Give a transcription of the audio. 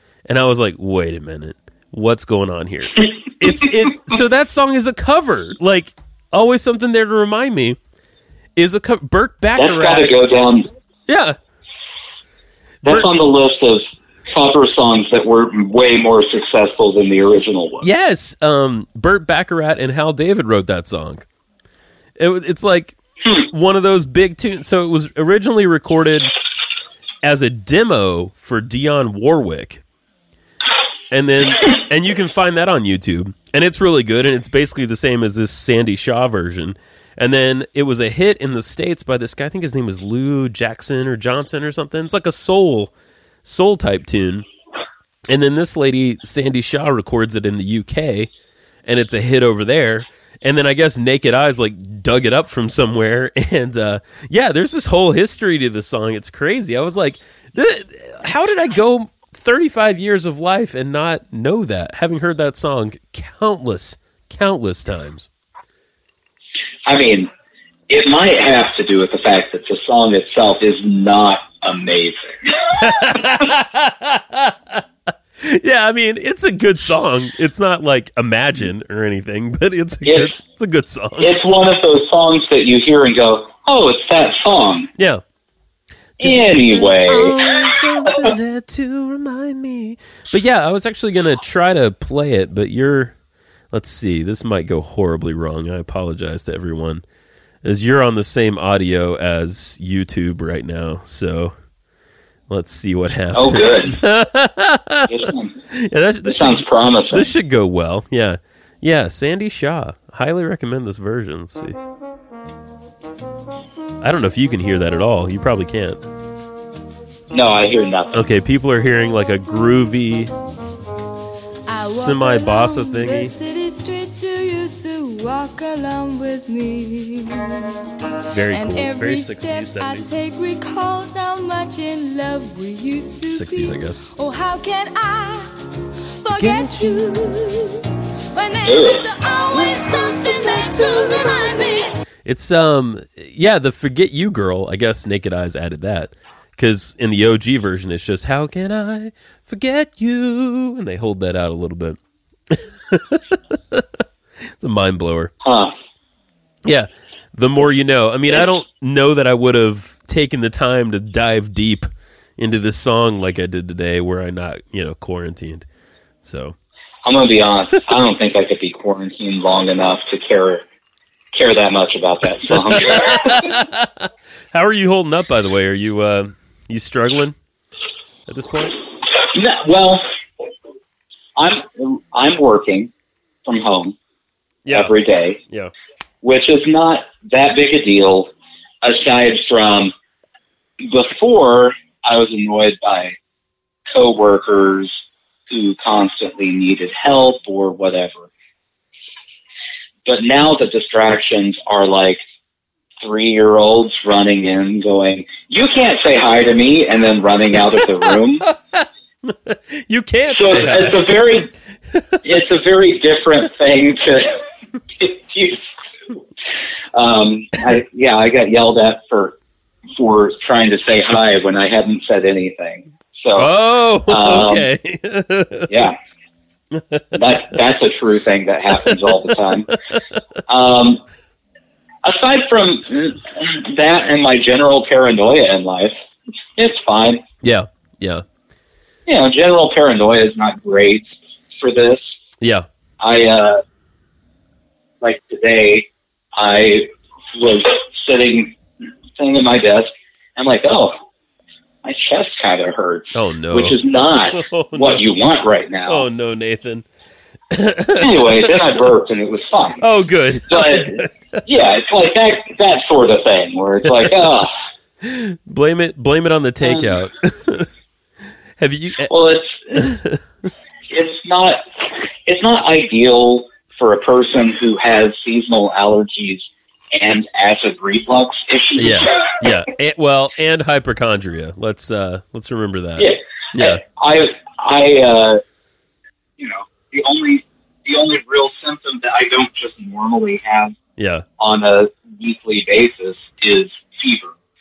And I was like, wait a minute, what's going on here? it's it. So that song is a cover. Like always, something there to remind me is a cover. Burke That's got to Bacharach. go down. Yeah, That's on the list of cover songs that were way more successful than the original one. Yes, um, Burt Baccarat and Hal David wrote that song. It, wa- it's like one of those big tunes. So it was originally recorded as a demo for Dionne Warwick, and then and you can find that on YouTube, and it's really good, and it's basically the same as this Sandy Shaw version. And then it was a hit in the states by this guy. I think his name was Lou Jackson or Johnson or something. It's like a soul soul type tune. And then this lady, Sandy Shaw, records it in the UK, and it's a hit over there. And then I guess Naked Eyes like dug it up from somewhere. And uh, yeah, there's this whole history to the song. It's crazy. I was like, "Th- how did I go 35 years of life and not know that? Having heard that song countless, countless times. I mean, it might have to do with the fact that the song itself is not amazing. Yeah, I mean, it's a good song. It's not like Imagine or anything, but it's a Yeah. good, it's a good song. It's one of those songs that you hear and go, "Oh, it's that song." Yeah. Anyway, Oh, something there to remind me. But yeah, I was actually gonna try to play it, but you're. Let's see. This might go horribly wrong. I apologize to everyone, as you're on the same audio as YouTube right now. So let's see what happens. Oh, good. yeah, this, one- that, this this, sounds should, promising. this should go well. Yeah, yeah. Sandy Shaw. Highly recommend this version. Let's see. I don't know if you can hear that at all. You probably can't. No, I hear nothing. Okay, people are hearing like a groovy semi bossa The thingy. city streets you used to walk along with me. Very and cool. Very every 60s, step I 70s. take recalls how much in love we used to 60s, be. I guess. Oh, how can I forget you? When there Ugh. is always something there to remind me. It's, um, yeah, the Forget You Girl, I guess Naked Eyes added that. Because in the OG version, it's just, How can I forget you? And they hold that out a little bit. it's a mind blower. Huh? Yeah. The more you know. I mean, I don't know that I would have taken the time to dive deep into this song like I did today, were I not, you know, quarantined. So. I'm gonna be honest. I don't think I could be quarantined long enough to care care that much about that song. How are you holding up, by the way? Are you uh, you struggling at this point? No, well, I'm I'm working from home every day. yeah. which is not that big a deal aside from before I was annoyed by coworkers who constantly needed help or whatever. But now the distractions are like three year olds running in going, You can't say hi to me and then running out of the room. You can't. So say it's, it's that. a very, it's a very different thing to get used to. Um, I, yeah, I got yelled at for for trying to say hi when I hadn't said anything. So Oh, Um, okay. yeah, that that's a true thing that happens all the time. Um, aside from that and my general paranoia in life, it's fine. yeah, yeah, You know, general paranoia is not great for this. yeah. I uh, like today, I was sitting sitting at my desk. I'm like, oh, my chest kind of hurts, Oh no. which is not Oh, no. what you want right now. oh no, Nathan. Anyway, then I burped and it was fine. Oh, good. But yeah, it's like that that sort of thing where it's like, oh, blame it. Blame it on Um, the takeout. Have you? eh, well, it's it's not it's not ideal for a person who has seasonal allergies and acid reflux issues. Yeah. Yeah. And, well, and hypochondria. Let's uh let's remember that. Yeah. Yeah. I I uh, you know the only the only real symptom that I don't just normally have Yeah. on a weekly basis is fever.